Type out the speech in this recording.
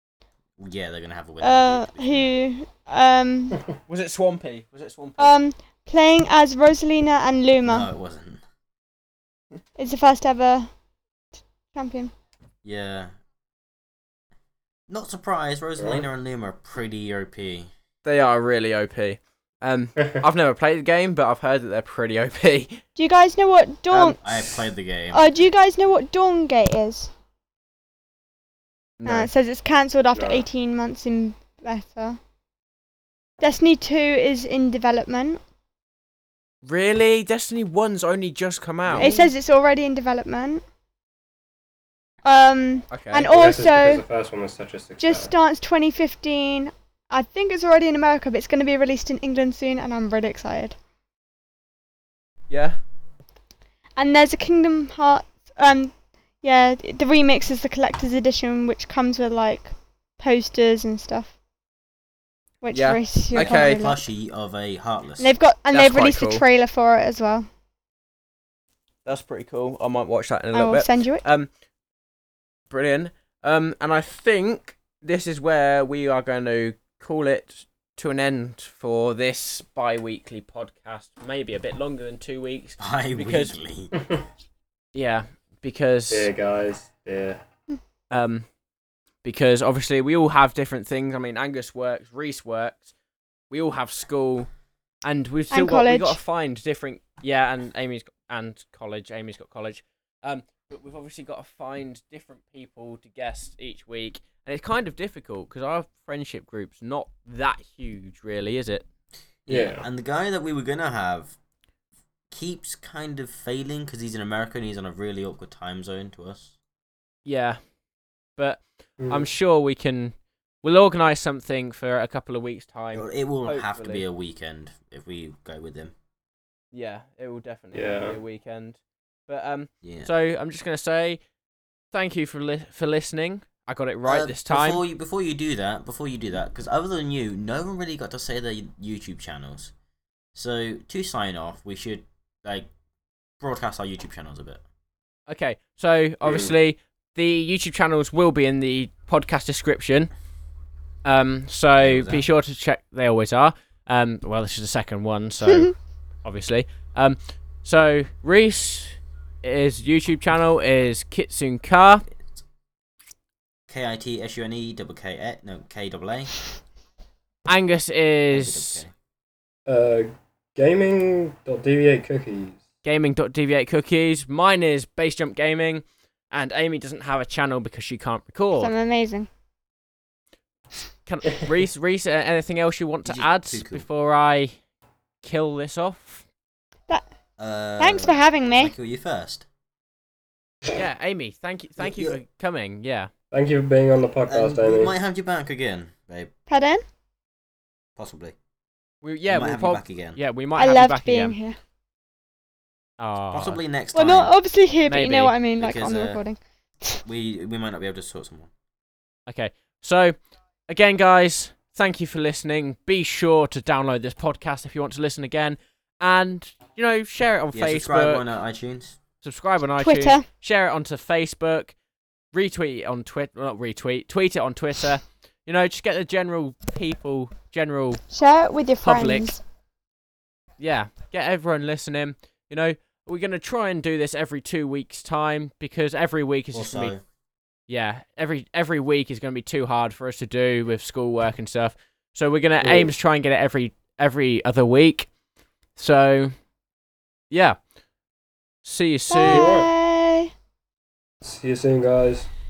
Yeah, they're gonna have a winner. Uh, who um Was it Swampy? Was it Swampy? um playing as Rosalina and Luma No, it wasn't. is the first ever t- champion. Yeah. Not surprised, Rosalina and Luma are pretty OP. they are really OP. Um, I've never played the game, but I've heard that they're pretty Um, OP. Do you guys know what Dawn? I have played the game. uh, do you guys know what Dawn Gate is? No. Uh, it says it's cancelled after No. 18 months in beta. Destiny 2 is in development. Really? Destiny 1's only just come out. It says it's already in development. Um, okay. and I guess it's because also the first one was such a success. Just Dance 2015. I think it's already in America, but it's going to be released in England soon, and I'm really excited. yeah. And there's a Kingdom Hearts. Um, yeah, the remix is the collector's edition, which comes with like posters and stuff. Which Yeah. Reese, you Okay. can't really like. Plushie of a heartless. And they've got and That's they've quite released cool. a trailer for it as well. That's pretty cool. I might watch that in a I little will bit. send you it. Um, brilliant. Um, and I think this is where we are going to call it to an end for this bi-weekly podcast. Maybe a bit longer than two weeks. Bi Because- weekly. Yeah, because Dear guys, dear. um, because obviously we all have different things. I mean, Angus works, Reese works. We all have school, and we've still And got we college. got to find different. Yeah, and Amy's got, and college. Amy's got college. Um, but we've obviously got to find different people to guest each week, and it's kind of difficult because our friendship group's not that huge, really, is it? Yeah. And the guy that we were gonna have keeps kind of failing because he's in America and he's on a really awkward time zone to us. Yeah, but I'm Mm. sure we can. We'll organise something for a couple of weeks' time. It will have to Hopefully. be a weekend if we go with him. Yeah, it will definitely Yeah. be a weekend. But um, Yeah. so I'm just gonna say thank you for li- for listening. I got it right Uh, this time. Before you, before you do that, before you do that, because other than you, no one really got to say their YouTube channels. So to sign off, we should like broadcast our YouTube channels a bit. Okay, so obviously the YouTube channels will be in the podcast description. Um, so always be are. sure to check. They always are. Um, well, this is the second one, so obviously. Um, so Reese, his YouTube channel is Kitsune Car. K I T S U N E double K E no K double A. Angus is Uh, gaming.deviate cookies. gaming.deviate cookies. Mine is Base Jump Gaming, and Amy doesn't have a channel because she can't I'm record. amazing. Can Reese, Reese, uh, anything else you want to You're add too cool. before I kill this off? Uh, Thanks for having me. Michael, you first. Yeah, Amy, thank you, thank you Yeah. for coming. Yeah, Thank you for being on the Um, podcast, we Amy. might have you back again, babe. Pardon? Possibly. we yeah we might we'll have prob- you back again. yeah we might I have you loved back being again. Ah, here. Aw. Possibly next Well, oh. time. not obviously here, but you Maybe, know what I mean, like because, on the uh, recording. We we might not be able to sort someone. Okay. So, again, guys, thank you for listening. Be sure to download this podcast if you want to listen again, and you know, share it on Yeah, Facebook, subscribe on uh, iTunes. subscribe on iTunes, Twitter. share it onto Facebook, retweet it on Twitter, not retweet, tweet it on Twitter. You know, just get the general people, general, Share it with your Public. friends. yeah, get everyone listening. You know, we're gonna try and do this every two weeks' time because every week is just gonna be Also, yeah, every every week is going to be too hard for us to do with schoolwork and stuff. So we're going to Yeah. aim to try and get it every every other week. So yeah. See you soon. Bye. See you soon, guys.